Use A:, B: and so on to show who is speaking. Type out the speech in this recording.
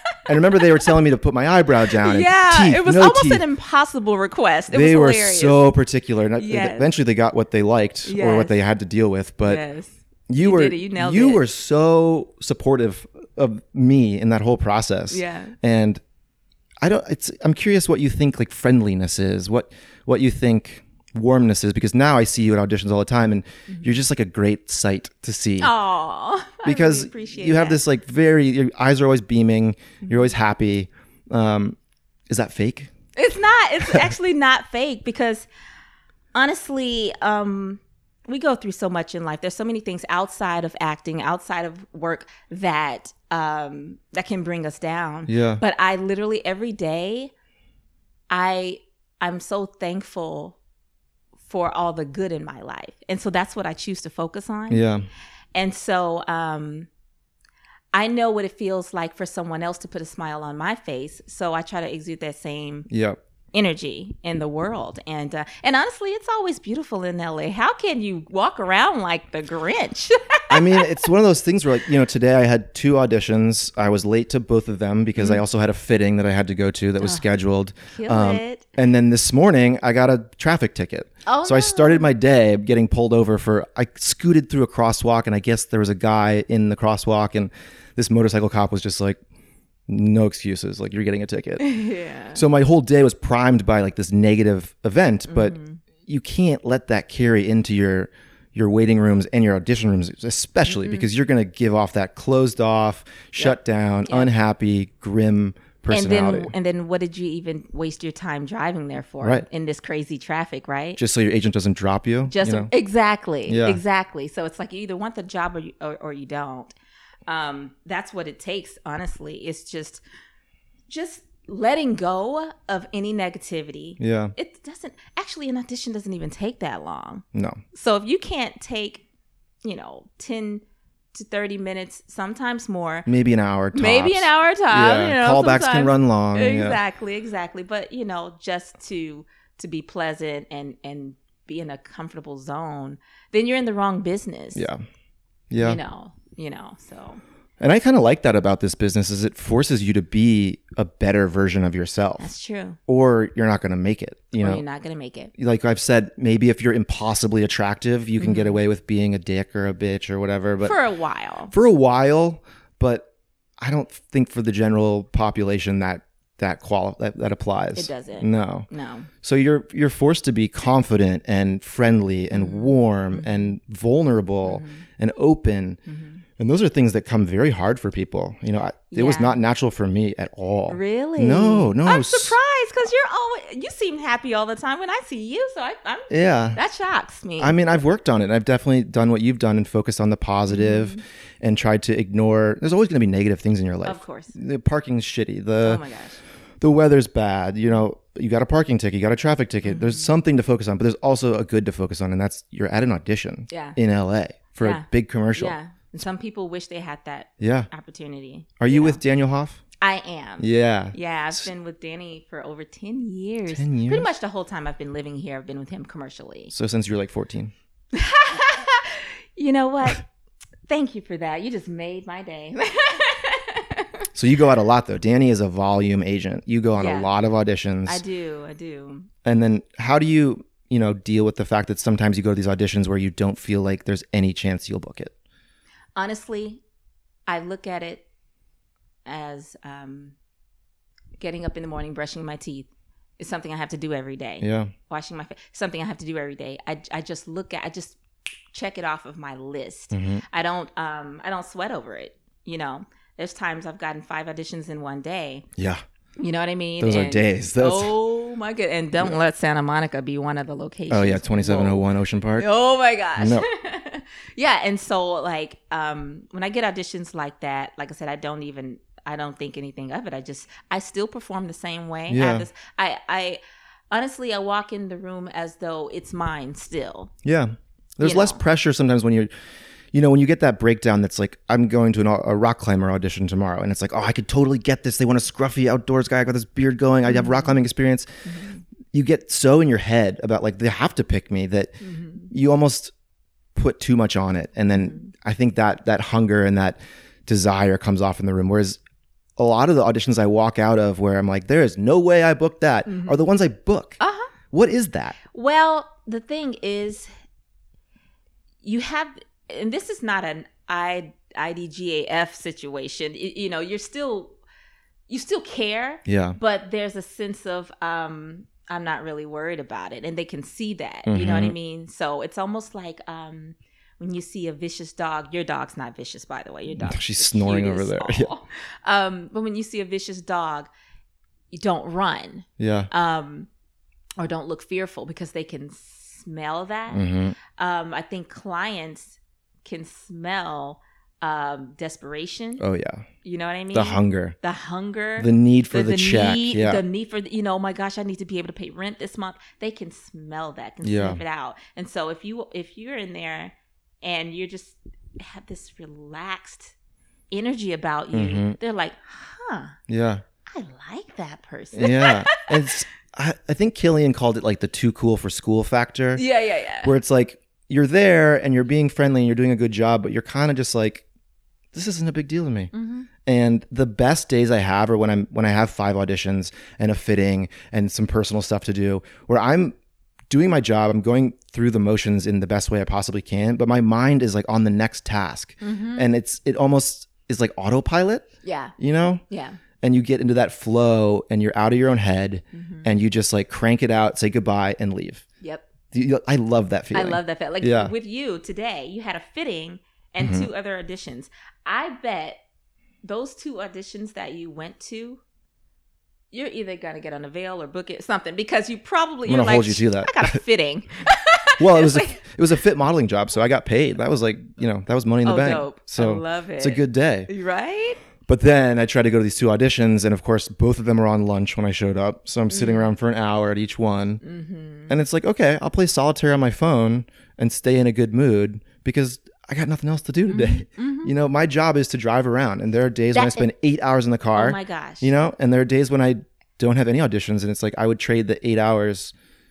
A: and remember, they were telling me to put my eyebrow down. and
B: yeah
A: teeth,
B: it was
A: no
B: almost
A: teeth.
B: an impossible request it
A: they
B: was
A: were
B: hilarious
A: so particular, and I-
B: Yes.
A: eventually they got what they liked or
B: Yes.
A: what they had to deal with. But
B: yes
A: you, were
B: did it. You nailed it.
A: were so supportive of me in that whole process.
B: Yeah.
A: And I don't it's I'm curious what you think like friendliness is. What what you think warmness is because now I see you at auditions all the time, and you're just like a great sight to see
B: Mm-hmm. Oh,
A: because
B: really appreciate
A: you have
B: that. Mm-hmm.
A: this like very your eyes are always beaming, you're always happy. Um, is that fake?
B: It's not. It's actually not fake because honestly, um, we go through so much in life. There's so many things outside of acting, outside of work that um, that can bring us down.
A: Yeah.
B: But I literally every day, I I'm so thankful for all the good in my life, and so that's what I choose to focus on.
A: Yeah,
B: And so um, I know what it feels like for someone else to put a smile on my face. So I try to exude that same
A: yeah.
B: energy in the world. And uh, and honestly, it's always beautiful in LA. How can you walk around like the Grinch?
A: I mean, it's one of those things where, like, you know, today I had two auditions. I was late to both of them because I also had a fitting that I had to go to that was scheduled.
B: Kill it.
A: And then this morning, I got a traffic ticket.
B: Oh,
A: so I started my day getting pulled over for, I scooted through a crosswalk, and I guess there was a guy in the crosswalk, and this motorcycle cop was just like, no excuses. Like, you're getting a ticket.
B: Yeah.
A: So my whole day was primed by like this negative event, but
B: Mm-hmm.
A: you can't let that carry into your your waiting rooms and your audition rooms,
B: Mm-hmm.
A: especially because you're going to give off that closed off, shut down, unhappy,
B: And
A: grim personality.
B: then and then what did you even waste your time driving there for
A: Right.
B: in this crazy traffic, right?
A: just so your agent doesn't drop you.
B: Just
A: you know?
B: exactly,
A: Yeah.
B: exactly. So it's like you either want the job or you, or, or you don't. Um, that's what it takes. Honestly, it's just just letting go of any negativity.
A: yeah.
B: It doesn't actually an audition doesn't even take that long.
A: No.
B: So if you can't take, you know, ten to thirty minutes, sometimes more,
A: Maybe an hour. Tops.
B: maybe an hour time.
A: Yeah.
B: You know,
A: Callbacks can
B: sometimes-
A: run long. yeah.
B: Exactly, exactly. But you know, just to to be pleasant and and be in a comfortable zone, then you're in the wrong business.
A: Yeah. Yeah.
B: You know. You know. So
A: And I kind of like that about this business is it forces you to be a better version of yourself
B: that's true.
A: or you're not going to make it, you
B: or
A: know.
B: you're not gonna make it.
A: like I've said, maybe if you're impossibly attractive, you can get away with being a dick or a bitch or whatever. But for,
B: Mm-hmm. for a while.
A: a while, but I don't think for the general population that that quali- that, that applies.
B: It doesn't.
A: No.
B: No.
A: So you're you're forced to be confident and friendly and
B: Mm-hmm.
A: warm and vulnerable and open.
B: Mm-hmm.
A: And those are things that come very hard for people. You know, I, it was
B: Yeah.
A: not natural for me at all.
B: Really?
A: No, no.
B: I'm
A: s-
B: surprised because you're always you seem happy all the time when I see you. So I, I'm
A: Yeah.
B: that shocks me.
A: I mean, I've worked on it. I've definitely done what you've done and focused on the positive and tried to ignore. There's always going to be negative things in your life.
B: Mm-hmm. of course.
A: The parking's shitty.
B: Oh
A: The
B: my gosh.
A: the weather's bad. You know, you got a parking ticket. You got a traffic ticket. There's
B: Mm-hmm.
A: something to focus on, but there's also a good to focus on, and that's you're at an audition
B: Yeah.
A: in LA for
B: Yeah.
A: a big commercial. Yeah.
B: Yeah. And some people wish they had that opportunity.
A: Are you
B: know?
A: with Daniel Hoff?
B: I am.
A: Yeah.
B: Yeah, I've been with Danny for over 10 years.
A: 10 years?
B: Pretty much the whole time I've been living here, I've been with him commercially.
A: So since you were like 14.
B: You know what? Thank you for that. You just made my day.
A: So you go out a lot though. Danny is a volume agent. You go on
B: Yeah.
A: a lot of auditions.
B: I do. I do.
A: And then how do you, you know, deal with the fact that sometimes you go to these auditions where you don't feel like there's any chance you'll book it?
B: Honestly, I look at it as um, getting up in the morning, brushing my teeth is something I have to do every day.
A: Yeah.
B: Washing my face, something I have to do every day. I, I just look at, I just check it off of my list.
A: Mhm.
B: I don't um I don't sweat over it. You know, there's times I've gotten five auditions in one day.
A: Yeah.
B: You know what I mean?
A: Those are
B: And-
A: days. Those-
B: Oh my god! And don't let Santa Monica be one of the locations.
A: Oh yeah,
B: Whoa.
A: 2701 Ocean Park.
B: Oh my gosh.
A: No.
B: yeah, and so like um when I get auditions like that, like I said, I don't even I don't think anything of it. I just I still perform the same way. I,
A: Yeah.
B: have this, I I honestly I walk in the room as though it's mine still.
A: Yeah. There's
B: You
A: less
B: know.
A: pressure sometimes when you're you know, when you get that breakdown that's like, I'm going to an, au- a rock climber audition tomorrow, and it's like, oh, I could totally get this. They want a scruffy outdoors guy. I got this beard going. I have
B: Mm-hmm.
A: rock climbing experience. You get so in your head about like, they have to pick me that
B: Mm-hmm.
A: you almost put too much on it. And then I think that that hunger and that desire comes off in the room. Whereas a lot of the auditions I walk out of where I'm like, there is no way I booked that
B: Mm-hmm.
A: are the ones I book.
B: Uh-huh.
A: What is that?
B: Well, the thing is, you have, and this is not an I, IDGAF situation. Y- you know, you're still, you still care,
A: Yeah.
B: but there's a sense of um, I'm not really worried about it. And they can see that. You know what I
A: Mm-hmm.
B: mean? So it's almost like um when you see a vicious dog, your dog's not vicious by the way. Your dog
A: She's snoring over there. Yeah.
B: Um but when you see a vicious dog, you don't run
A: Yeah.
B: um or don't look fearful because they can smell that.
A: hmm
B: Um I think clients can smell um desperation.
A: Oh yeah.
B: You know what I mean?
A: The hunger,
B: The hunger
A: the need for the, check.
B: need,
A: yeah.
B: the need for the, you know, oh my gosh, I need to be able to pay rent this month. They can smell that, can
A: Yeah.
B: sniff it out. And so if you if you're in there and you're just have this relaxed energy about you,
A: Mhm.
B: they're like, huh,
A: yeah.
B: I like that person.
A: Yeah. and it's, I, I think Killian called it like the too cool for school factor.
B: Yeah, yeah, yeah.
A: where it's like you're there and you're being friendly and you're doing a good job, but you're kind of just like, this isn't a big deal to me.
B: hmm
A: And the best days I have are when I'm when I have five auditions and a fitting and some personal stuff to do, where I'm doing my job, I'm going through the motions in the best way I possibly can, but my mind is like on the next task,
B: hmm
A: and it's it almost is like autopilot,
B: Yeah,
A: you know.
B: yeah.
A: And you get into that flow, and you're out of your own head,
B: hmm
A: and you just like crank it out, say goodbye, and leave.
B: Yep.
A: You- I love that
B: I
A: feeling.
B: love that. Fact. Like
A: Yeah.
B: with you today, you had a fitting and
A: Mhm.
B: two other auditions. I bet those two auditions that you went to, you're either gonna get on a veil or book it something because you probably
A: I'm
B: you're
A: gonna
B: like,
A: hold you to that.
B: I got a fitting.
A: Well, it was a, it was a fit modeling job, so I got paid. That was like you know that was money in the
B: oh,
A: bank.
B: dope! I
A: So
B: love it.
A: it's a good day.
B: right.
A: But then I tried to go to these two auditions, and of course both of them are on lunch when I showed up. So I'm sitting around for an hour at each one,
B: Mm-hmm.
A: and it's like okay, I'll play solitaire on my phone and stay in a good mood because I got nothing else to
B: Mm-hmm.
A: do today. You know, my job is to drive around, and there are days when I
B: That-
A: spend eight hours in the car.
B: Oh my gosh!
A: You know, and there are days when I don't have any auditions, and it's like I would trade the eight hours,